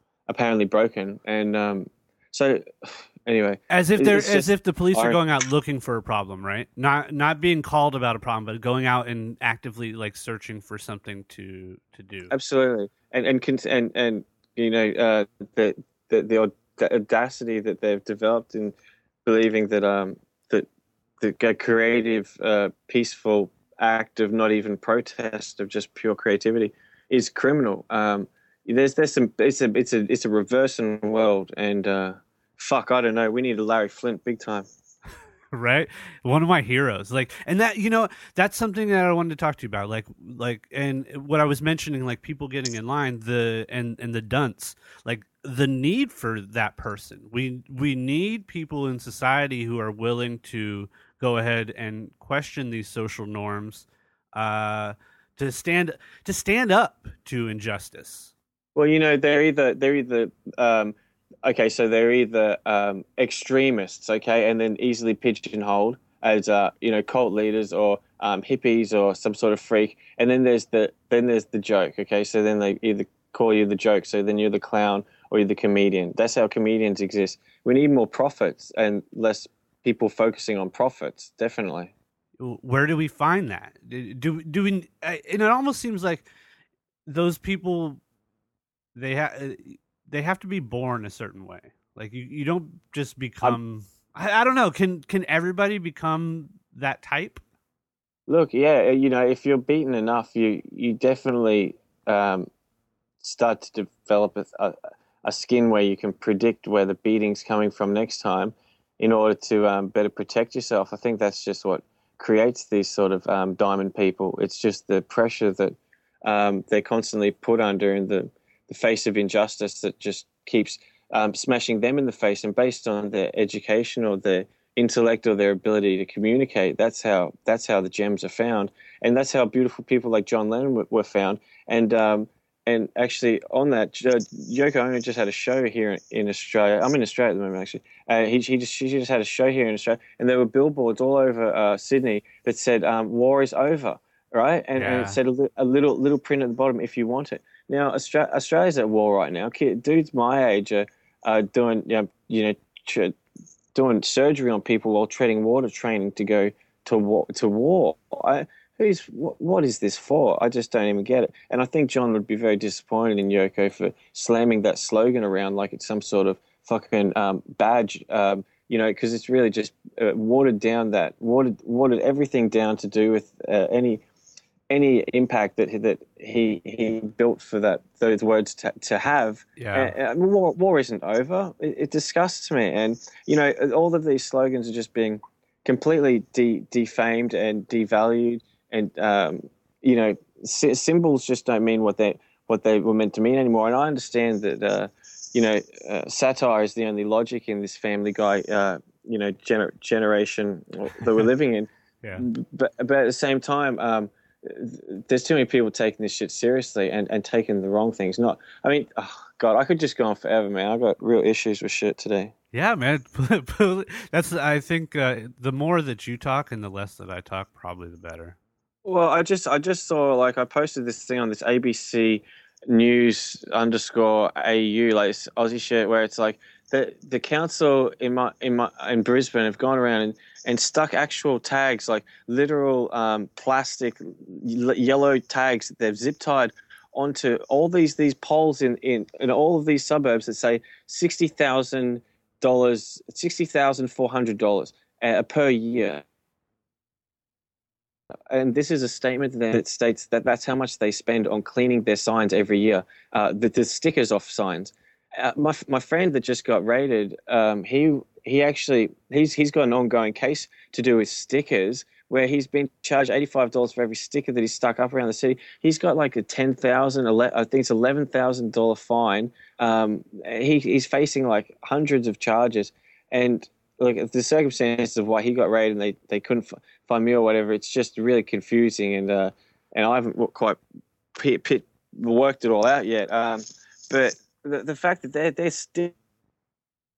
apparently broken, and um, so anyway, as if they're as if the police are going out looking for a problem, right? Not not being called about a problem, but going out and actively like searching for something to to do. absolutely, and and and and you know uh, the the the audacity that they've developed in believing that um that the creative, uh, peaceful act of not even protest of just pure creativity is criminal. Um, there's there's some it's a it's a it's a reversing world, and uh, fuck, I don't know. We need a Larry Flynt big time. right? One of my heroes. Like and that you know that's something that i wanted to talk to you about. Like like and what i was mentioning like people getting in line the and and the dunce like the need for that person. We we need people in society who are willing to go ahead and question these social norms uh to stand to stand up to injustice Well, you know, they're either they're either um, okay, so they're either um, extremists, okay, and then easily pigeonholed as uh, you know cult leaders or um, hippies or some sort of freak, and then there's the then there's the joke, okay, so then they either call you the joke, so then you're the clown or you're the comedian. That's how comedians exist. We need more profits and less people focusing on profits, definitely. where do we find that do do we and it almost seems like those people they have they have to be born a certain way like you, you don't just become I, I don't know can can everybody become that type Look, yeah, you know, if you're beaten enough, you you definitely um, start to develop a, a, a skin where you can predict where the beating's coming from next time, in order to um, better protect yourself. I think that's just what creates these sort of um, diamond people. It's just the pressure that um, they're constantly put under in the the face of injustice that just keeps um, smashing them in the face. And based on their education or their intellect or their ability to communicate, that's how that's how the gems are found, and that's how beautiful people like John Lennon were, were found. And um, and actually, on that, Yoko Ono just had a show here in Australia. I'm in Australia at the moment, actually. Uh, he, he just she just had a show here in Australia, and there were billboards all over uh, Sydney that said um, "War is over." Right, and, and it said a, li- a little little print at the bottom if you want it. Now, Austra- Australia's at war right now. Dudes my age are uh, doing, you know, you know tr- doing surgery on people while treading water training to go to war. To war. I, who's what, what is this for? I just don't even get it. And I think John would be very disappointed in Yoko for slamming that slogan around like it's some sort of fucking um, badge. Um, you know, because it's really just uh, watered down that watered watered everything down to do with uh, any any impact that he, that he he built for that those words to, to have. yeah war, war isn't over. It, it disgusts me, and you know all of these slogans are just being completely de- defamed and devalued, and um, you know sy- symbols just don't mean what they what they were meant to mean anymore. And I understand that uh, you know uh, satire is the only logic in this Family Guy uh, you know gener- generation that we're living in. Yeah. But but at the same time. Um, there's too many people taking this shit seriously and, and taking the wrong things. Not, I mean, oh God, I could just go on forever, man. I've got real issues with shit today. Yeah, man. That's I think uh, the more that you talk and the less that I talk, probably the better. Well, I just I just saw like I posted this thing on this ABC News underscore AU like Aussie shit where it's like the the council in my in my in Brisbane have gone around and, and stuck actual tags like literal um, plastic yellow tags that they've zip tied onto all these these poles in in, in all of these suburbs that say sixty thousand dollars sixty thousand four hundred dollars uh, per year and this is a statement that states that that's how much they spend on cleaning their signs every year, uh, the, the stickers off signs. Uh, my my friend that just got raided, um, he he actually he's he's got an ongoing case to do with stickers where he's been charged eighty five dollars for every sticker that he's stuck up around the city. He's got like a ten thousand, I think it's eleven thousand dollar fine. Um, he he's facing like hundreds of charges, and like the circumstances of why he got raided and they, they couldn't f- find me or whatever, it's just really confusing and uh, and I haven't quite pit, worked it all out yet. Um, but the, the fact that they're they're